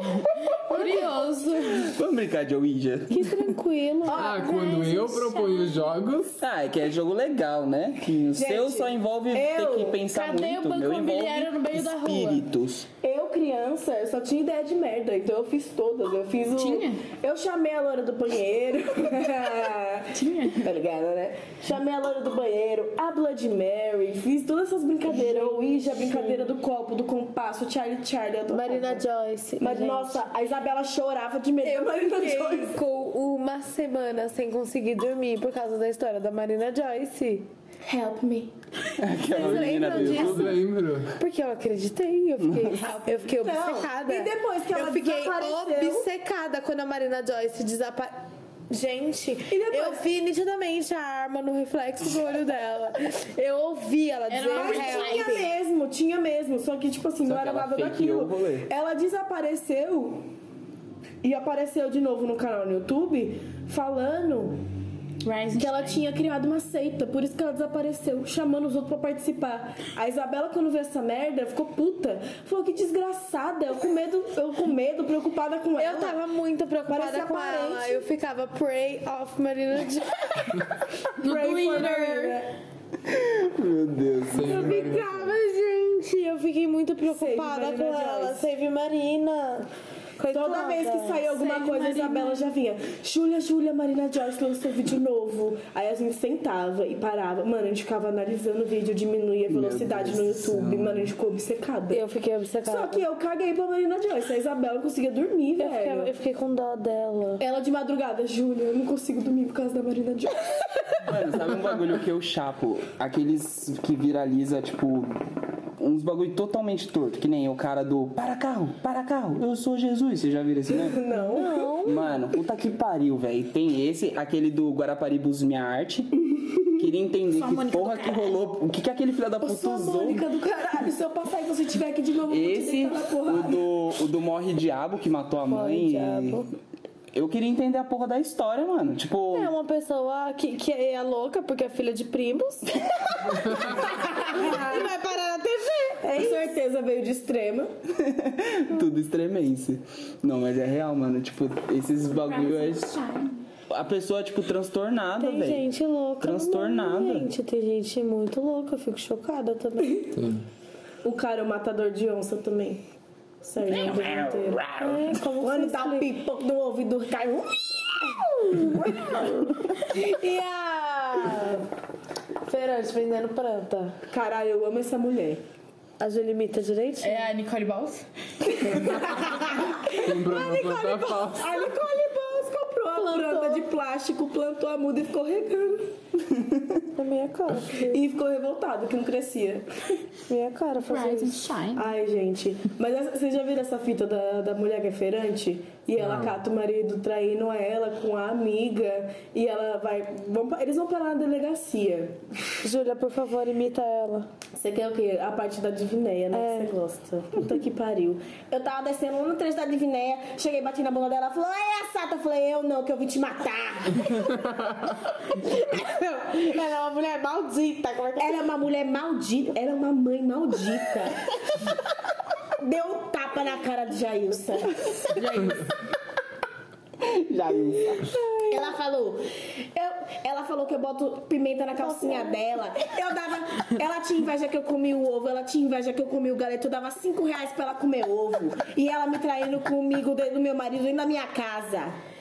Curioso. Vamos brincar de Ouija? Que tranquilo. Ah, quando eu proponho jogos, Ah, é que é jogo legal, né? Que o seu só envolve eu- ter que pensar cadê muito. o banco meu envolve imobiliário no meio da rua? espíritos. Eu, criança, eu só tinha ideia de merda, então eu fiz todas. Eu fiz o. Tinha? Eu chamei a loira do banheiro. Tinha. Tá ligado, né? Chamei a loira do banheiro, a Blood Mary, fiz todas essas brincadeiras. O Ouija, a brincadeira do copo, do compasso, o Charlie Charlie. eu adorava. Marina Joyce. Mas, gente. nossa, a Isabela chorava de medo. Eu da Marina fiquei Joyce. com uma semana sem conseguir dormir por causa da história da Marina Joyce. Help me. Aquela é menina lembram do disso? eu YouTube. lembro. Porque eu acreditei, eu fiquei, eu fiquei Não, obcecada. e depois que ela Eu fiquei desapareceu? obcecada quando a Marina Joyce desapareceu. Gente, depois? eu vi nitidamente a arma no reflexo do olho dela. Eu ouvi ela dizer uma Tinha help. mesmo, tinha mesmo. Só que, tipo assim, Só não que era ela nada fakeou o daquilo. rolê. Ela desapareceu e apareceu de novo no canal no YouTube falando Rise and que ela tinha criado uma seita, por isso que ela desapareceu, chamando os outros pra participar. A Isabela, quando viu essa merda, ficou puta. Falou que desgraçada, eu com medo, eu com medo, preocupada com ela. Eu tava muito preocupada Parecia com ela. parente. Eu ficava pray of Marina Joyce. No Pray for Twitter. Marina. Meu Deus. Eu ficava, gente. Eu fiquei muito preocupada Save com Marina ela. Joyce. Save Marina. Coitada. Toda vez que saía alguma Save coisa, a Marina. Isabela já vinha. Júlia, Júlia, Marina Joyce lançou vídeo novo. Aí a gente sentava e parava. Mano, a gente ficava analisando o vídeo, diminuía a velocidade no YouTube. Mano, a gente ficou obcecada. Eu fiquei obcecada. Só que eu caguei pra Marina Joyce. A Isabela não conseguia dormir, eu, velho. fiquei, eu fiquei com dó dela. Ela de madrugada, Júlia, eu não consigo dormir por causa da Marina Joyce. Mano, sabe um bagulho que eu chapo? Aqueles que viraliza, tipo, uns bagulho totalmente torto, que nem o cara do para carro, para carro, eu sou Jesus. Você já viram esse, né? Não. Mano, puta que pariu, velho. Tem esse, aquele do Guaraparibus Minha Arte. Queria entender Sua que Mônica porra do que rolou, o que que aquele filho da puta Sua usou. Mônica do caralho, se eu passar e você estiver aqui de novo, eu vou te Esse, deitar na o porrada. do, o do Morre Diabo, que matou a mãe. e- Diabo. Eu queria entender a porra da história, mano. Tipo, É uma pessoa que, que é louca porque é filha de primos. e vai parar na É TV. Com certeza veio de extrema. Tudo estremense. Não, mas é real, mano. Tipo, esses bagulho é. A pessoa, tipo, transtornada, né? Tem velho. gente louca. no mundo, Transtornada. Gente, tem gente muito louca. Eu fico chocada também. O cara, o matador de onça também. Saiu do inteiro. É, como que Quando você tá o pipoco no ouvido, cai um. E a Ferante vendendo planta. Caralho, eu amo essa mulher. A Julimita direito? É a Nicole Balls? Comprou uma planta falsa. A Nicole Boss comprou a planta de plástico, plantou a muda e ficou regando. É minha cara. filho. E ficou revoltado que não crescia. Minha cara é fazer Rise and isso. shine. Ai, gente. Mas essa- vocês já viram essa fita da, da mulher que é feirante? E ela cata o marido traindo ela com a amiga. E ela vai. vão pra- eles vão pra lá na delegacia. Júlia, por favor, imita ela. Você quer o quê? A parte da Divinéia, né? É. Que você gosta. Puta que pariu. Eu tava descendo lá no trecho da Divinéia, cheguei, bati na bunda dela, ela falou, é a sata. Eu falei, eu não, que eu vim te matar. Ela é uma mulher maldita. Como é que Ela é uma mulher maldita, ela é uma mãe maldita. Deu um tapa na cara de Jailson. Já Ela falou, eu, ela falou que eu boto pimenta na calcinha dela. Eu dava, ela tinha inveja que eu comi o ovo, ela tinha inveja que eu comi o galeto. Eu dava cinco reais pra ela comer ovo. E ela me traindo comigo, dentro do meu marido e na minha casa.